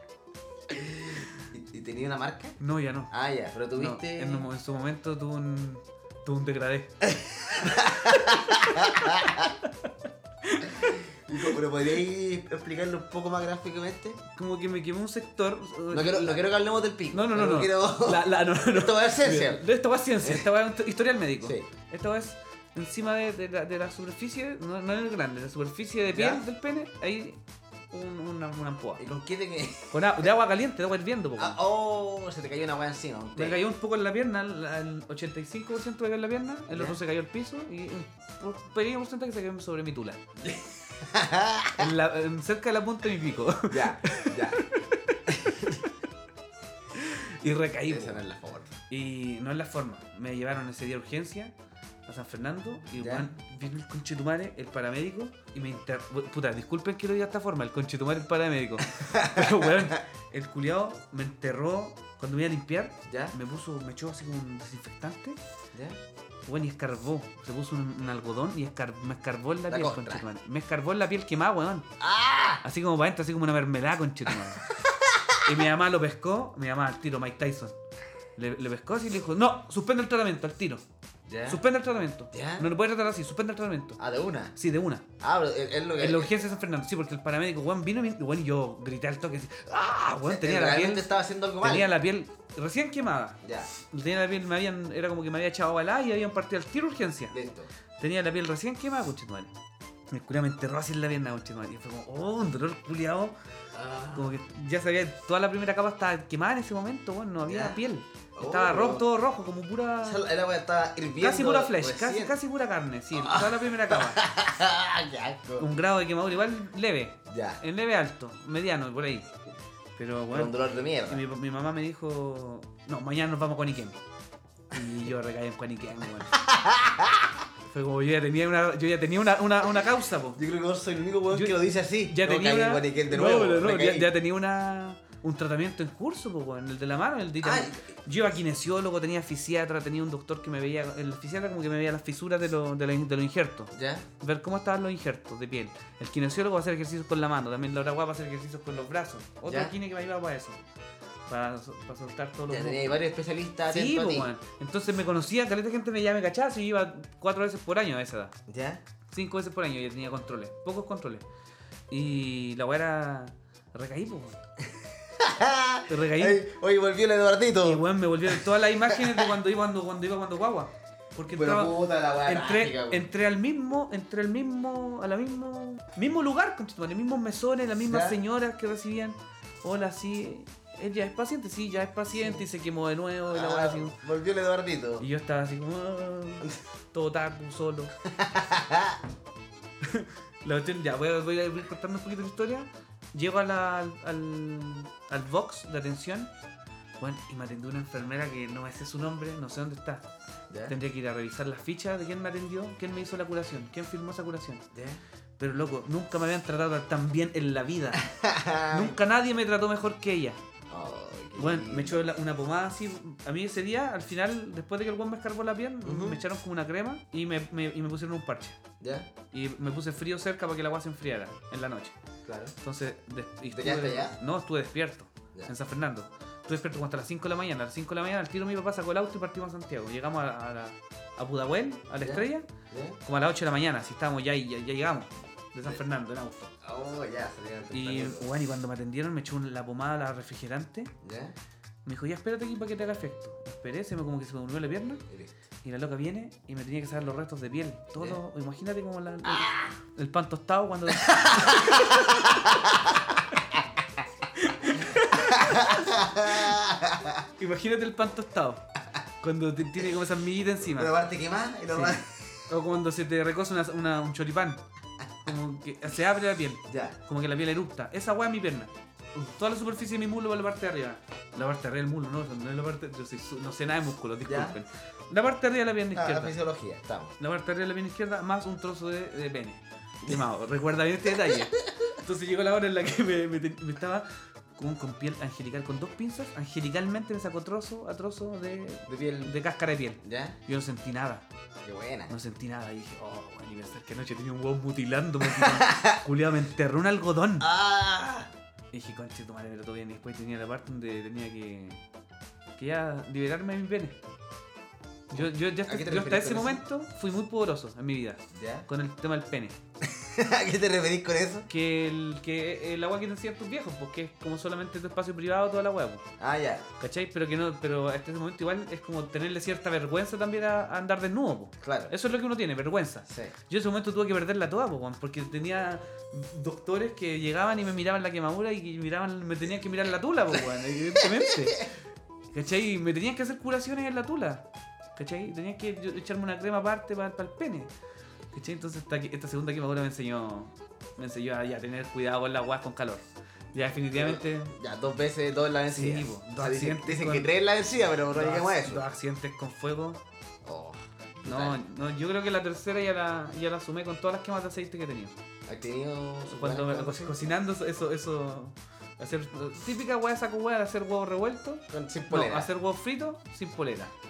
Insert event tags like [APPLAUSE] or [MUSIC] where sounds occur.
¿Y, y tenía una marca? No, ya no. Ah, ya, pero tuviste. No, en, un- en su momento tuvo un. Tuvo un degradé. [LAUGHS] Hijo, ¿Pero podríais explicarlo un poco más gráficamente? Como que me quemó un sector. No quiero, no quiero que hablemos del pico. No, no, no. pero no. quiero- La- la- no, no. [LAUGHS] Esto va a ser ciencia. Mira, Esto va a ciencia, esta va a un historial médico. Sí. Esta va es encima de, de la, de la superficie, no, no en el grande, la superficie de piel Ya. del pene, ahí un, una, una ampoa. ¿Y con qué te que.? Con agua, de agua caliente, de agua hirviendo. po, Ah, oh, se te cayó una weá encima. un té. Me cayó un poco en la pierna, la- el 85% cayó en la pierna, el Ya. otro se cayó al piso y un por- pequeño porcentaje se cayó sobre mi [LAUGHS] tula. En la- en- cerca de la punta de mi pico. [LAUGHS] Ya, ya. [LAUGHS] Y recaí. po. Esa no es la favor. Y no es la forma. Me llevaron ese día a urgencia a San Fernando y Ya. weón, vino el conchetumare, el paramédico, y me inter... we- Puta, disculpen que lo diga de esta forma, el conchetumare, el [LAUGHS] paramédico. Pero weón, el culiao me enterró cuando me iba a limpiar, ¿Ya? me puso, me echó así como un desinfectante, ¿Ya? weón, y escarbó. Se puso un, un algodón y escar- me escarbó en la, La piel, costra. conchetumare. Me escarbó en la piel quemada, weón. ¡Ah! Así como para adentro, así como una mermelada con chetumare. y mi mamá lo pescó, mi mamá al tiro, Mike Tyson. Le, le pescó así y le dijo, no, suspende el tratamiento, al tiro. ¿Ya? Suspende el tratamiento. ¿Ya? No lo puedes tratar así, suspende el tratamiento. Ah, de una. Sí, de una. Ah, pero es es lo que. En la urgencia de San Fernando, sí, porque el paramédico Juan vino y me- bueno, yo grité al toque así, ¡ah! Juan tenía la realmente piel. estaba haciendo algo mal. Tenía la piel recién quemada. Ya, Tenía la piel, me habían, era como que me había echado balá y habían partido al tiro urgencia. listo. Tenía la piel recién quemada, conchetumare. El culiao me enterró así en la pierna, conchetumare. Y fue como, oh, un dolor culiao. Ah. Como que ya sabía, toda la primera capa estaba quemada en ese momento, weón, no había Ya. piel. Oh. Estaba rojo, todo rojo, como pura. O sea, la weá estaba hirviendo. Casi pura flesh, casi, recién. [LAUGHS] Ah. casi pura carne, sí, toda la primera capa. [LAUGHS] ¡Qué asco! Un grado de quemadura igual leve, Ya, en leve alto, mediano, por ahí. Pero con bueno, dolor de mierda. y mi, mi mamá me dijo, no, mañana nos vamos con Iquén. Y yo recaí en Juaniquén, [LAUGHS] weón. Fue como yo ya tenía una, yo ya tenía una, una, una causa, po. Yo creo que vos soy el único weón Yo- que lo dice así. ya No, tenía caí en una- Guaniquén de No, nuevo. no, no, me ya, caí. ya tenía una un tratamiento en curso pues, weón, el de la mano el de Ah, yo iba a kinesiólogo tenía fisiatra tenía un doctor que me veía el fisiatra como que me veía las fisuras de los de los- de los injertos ¿Ya? ver cómo estaban los injertos de piel el kinesiólogo va a hacer ejercicios con la mano también la otra guapa va a hacer ejercicios con los brazos otro Ya. kine que me ayudaba para eso para, so- para soltar todos los Ya tenía varios especialistas Sí, atentos a pues, ti. weón. entonces me conocía, caleta gente me ya me cachaba, si yo iba cuatro veces por año a esa edad ¿Ya? cinco veces por año ya tenía controles, pocos controles. Y la weá era. Recaí, po, weón. [LAUGHS] Te recaí. Ay, Hoy volvió el Eduardito. Y weón, me volvieron todas las imágenes de cuando iba cuando, cuando iba cuando guagua. Porque Pero entraba. puta la weá Entré, trágica, weón. entré al mismo, entré al mismo, a la mismo, mismo lugar, con los mismos mesones, las mismas ¿Ya? señoras que recibían. Hola, sí, él ya es paciente, sí, ya es paciente y se quemó de nuevo y la weá Ah, así. Volvió el Eduardito. Y yo estaba así como. "Ah", todo taco, solo. la cuestión, ya, voy a, voy a ir contando un poquito la historia. Llego a la- al, al, al box de atención. Bueno, y me atendió una enfermera que no me sé su nombre, no sé dónde está. ¿Ya? Tendría que ir a revisar las fichas de quién me atendió, quién me hizo la curación, quién firmó esa curación. Pero loco, nunca me habían tratado tan bien en la vida. ¿Ya? nunca nadie me trató mejor que ella. Ay, qué Bueno, lindo. me echó la- una pomada así. A mí ese día, al final, después de que el weón me escarbó la piel, Ujú. me echaron como una crema y me, me- y me pusieron un parche. ¿Ya? Y me puse frío cerca para que el agua se enfriara en la noche. Claro. Entonces, des- y ¿Te quedaste allá? No, estuve despierto Ya. en San Fernando. Estuve despierto como hasta las 5 de la mañana. A las 5 de la mañana, al tiro mi papá sacó el auto y partimos a Santiago. Llegamos a, a, la- a Pudahuel, a la Ya. estrella, ¿Ya? como a las 8 de la mañana. Así estábamos ya y ya, ya llegamos de San Ya. Fernando en auto. Oh, ya, salieron Y temprano. bueno, y cuando me atendieron, me echó un- la pomada a la refrigerante. ¿Ya? Me dijo, ya espérate aquí para que te haga efecto. Esperé, se me como que se me durmió la pierna. Y listo. Y la loca viene y me tenía que sacar los restos de piel. Todo, ¿Eh? imagínate como la, el pan tostado cuando. [LAUGHS] imagínate el pan tostado. Cuando te- tiene como esas miguitas encima. Pero aparte quemás y lo Sí. más. O cuando se te recosa una- una- un choripán. Como que se abre la piel. Ya. Ah, Como que la piel erupta. Esa weá es mi pierna. Toda la superficie de mi muslo va a la parte de arriba. La parte de arriba del muslo, no, no es la parte. Yo soy su- no sé nada de músculo, disculpen. La parte de arriba de la pierna Ah, la izquierda. fisiología, estamos. La parte de arriba de la pierna izquierda más un trozo de, de pene. Quemado. Recuerda bien este detalle. Entonces llegó la hora en la que me, me ten- me estaba con, con piel angelical, con dos pinzas. Angelicalmente me sacó trozo a trozo de, De piel. de cáscara de piel. ¿Ya? Yo no sentí nada. Qué buena. No sentí nada y dije, oh, bueno, y pensar que anoche tenía un huevo mutilándome. [LAUGHS] Julián me enterró un algodón. ¡Ah! Y dije, conche, tu madre, pero todo bien. Y después tenía la parte donde tenía que. que ya liberarme de mis venes. Yo, yo, ya ¿A qué te yo hasta referís ese con eso? momento fui muy poderoso en mi vida ¿Ya? [LAUGHS] con el tema del pene. ¿A qué te referís con eso? Que el, que el agua que te hacían tus viejos, porque es como solamente tu espacio privado, toda la hueá, pues, Ah, ya. ¿cachai? Pero que no, pero hasta ese momento igual es como tenerle cierta vergüenza también a, a andar desnudo, pues. Claro. Eso es lo que uno tiene, vergüenza. Sí. Yo en ese momento tuve que perderla toda, po, weón, porque tenía doctores que llegaban y me miraban la quemadura y que miraban, me tenían que mirar la tula, po, weón, [LAUGHS] evidentemente. ¿Cachai? Me tenían que hacer curaciones en la tula. ¿Cachai? Tenían que yo- echarme una crema aparte para el pene. ¿Cachai? Entonces esta, que- esta segunda quemadura me enseñó, me enseñó a ya tener cuidado con las guas con calor. Ya definitivamente... Ya, dos veces, dos en la vencida. Sí, po. Dos O sea, dicen, accidentes dicen con- que tres en la vencida, pero no dos- llegamos a eso. Dos accidentes con fuego. Oh, No, brutal. no, yo creo que la tercera ya la, ya la sumé con todas las quemas de aceite que he tenido. ¿Has tenido sus Cuando buenas co- cosas? cocinando eso, eso, eso- hacer típica hueá saco hueá de hacer huevos revueltos, Con sin no, polera. eh, hacer huevos fritos sin polera.